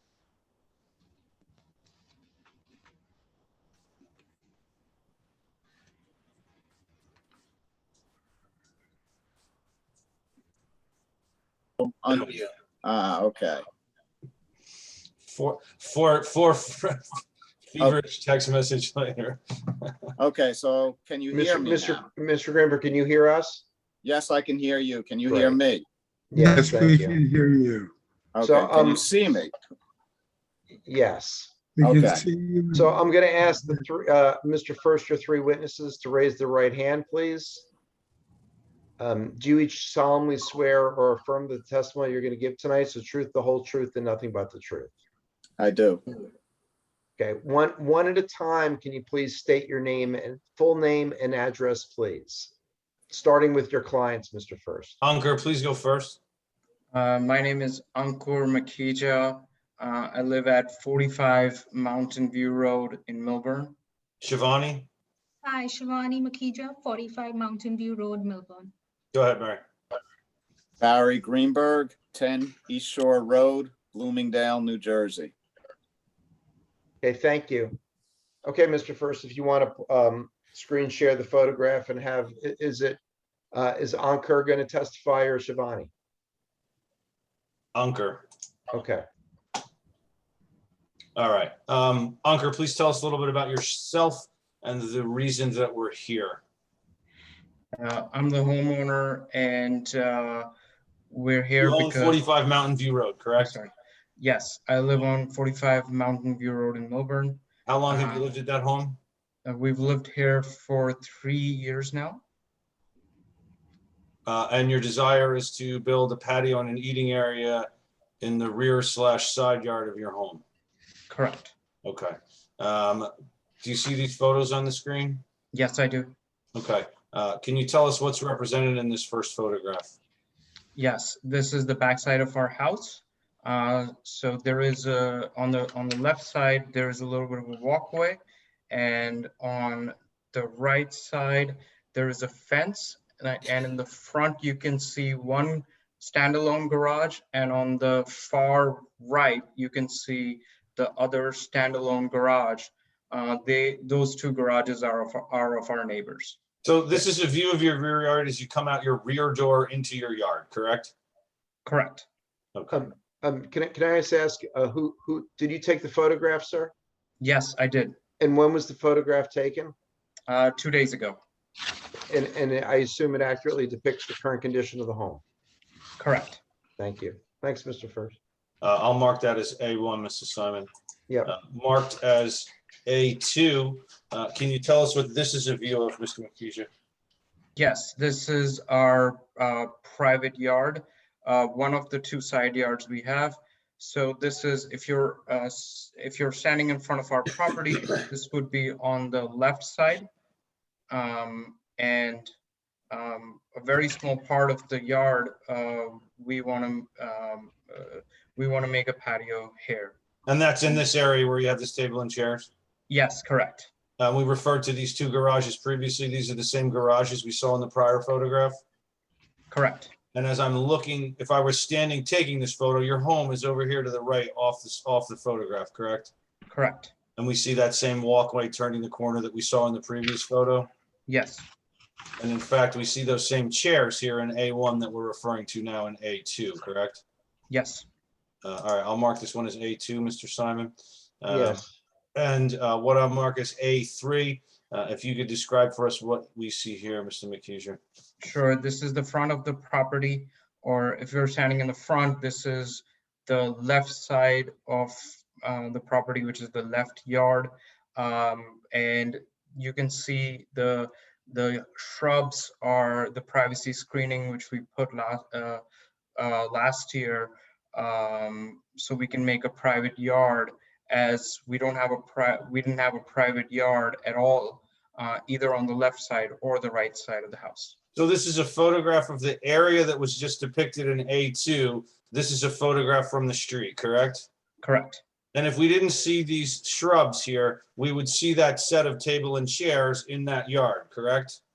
Unmute. Ah, okay. Four, four, four Oh. feverish text message later. Okay, so can you hear Mr. me Mr. now? Mr. Grimber, can you hear us? Yes, I can hear you. Can you hear me? Yes, we Thank you. can hear you. Okay, So, can you um, see me? Yes. We can Okay. see you. So I'm going to ask the three, uh, Mr. First, your three witnesses to raise their right hand, please. Um, do you each solemnly swear or affirm that the testimony you're going to give tonight is the truth, the whole truth, and nothing but the truth? I do. Okay, one, one at a time, can you please state your name and full name and address, please? Starting with your clients, Mr. First. Ankur, please go first. Uh, my name is Ankur Makija. Uh, I live at 45 Mountain View Road in Milburn. Shivani, Hi, Shivani Makija, 45 Mountain View Road, Melbourne. go ahead, Mary. Barry Greenberg, 10 East Shore Road, Bloomingdale, New Jersey. Okay, thank you. Okay, Mr. First, if you want to um, screen share the photograph and have, i- is it, uh, is Ankur going to testify or Shivani? Ankur. Okay, All right. Um, Ankur, please tell us a little bit about yourself and the reason that we're here. Uh, I'm the homeowner and uh, we're here You own because. 45 Mountain View Road, correct? Sorry. Yes, I live on 45 Mountain View Road in Milburn. How long have you Uh, lived at that home? Uh, We've lived here for three years now. Uh, and your desire is to build a patio and an eating area in the rear slash side yard of your home. Correct. Okay. Um, do you see these photos on the screen? Yes, I do. Okay. Uh, can you tell us what's represented in this first photograph? Yes, this is the backside of our house. Uh, So there is a, on the, on the left side, there is a little bit of a walkway. And on the right side, there is a fence. And I- And in the front, you can see one standalone garage. And on the far right, you can see the other standalone garage. Uh, They, those two garages are of, are of our neighbors. So this is a view of your rear yard as you come out your rear door into your yard, correct? Correct. Okay. um, can I, can I just ask, uh, who, who, did you take the photograph, sir? Yes, I did, And when was the photograph taken? uh, two days ago. And, and I assume it accurately depicts the current condition of the home. Correct. Thank you. Thanks, Mr. First. Uh, I'll mark that as A1, Mr. Simon. Yep. Uh, Marked as A2. Uh, Can you tell us what this is a view of, Mr. Makija? Yes, this is our uh, private yard, uh, one of the two side yards we have. So this is, if you're, uh, s- if you're standing in front of our property, this would be on the left side. Um, And um, a very small part of the yard, uh, we want to, we want to make a patio here. And that's in this area where you have this table and chairs. Yes, correct. Uh, We referred to these two garages previously. These are the same garages we saw in the prior photograph. Correct. And as I'm looking, if I were standing taking this photo, your home is over here to the right off this, off the photograph, correct? Correct. And we see that same walkway turning the corner that we saw in the previous photo? Yes, And in fact, we see those same chairs here in A1 that we're referring to now in A2, correct? yes, Uh, All right, I'll mark this one as A2, Mr. Simon. Uh, Yes. And uh, what I'll mark as A3, uh, if you could describe for us what we see here, Mr. McKeisha. Sure, this is the front of the property, or if you're standing in the front, this is the left side of uh, the property, which is the left yard. Um, And you can see the, the shrubs are the privacy screening, which we put last, last year. um, So we can make a private yard as we don't have a pri, we didn't have a private yard at all, uh, either on the left side or the right side of the house. So this is a photograph of the area that was just depicted in A2. This is a photograph from the street, correct? Correct. And if we didn't see these shrubs here, we would see that set of table and chairs in that yard, correct?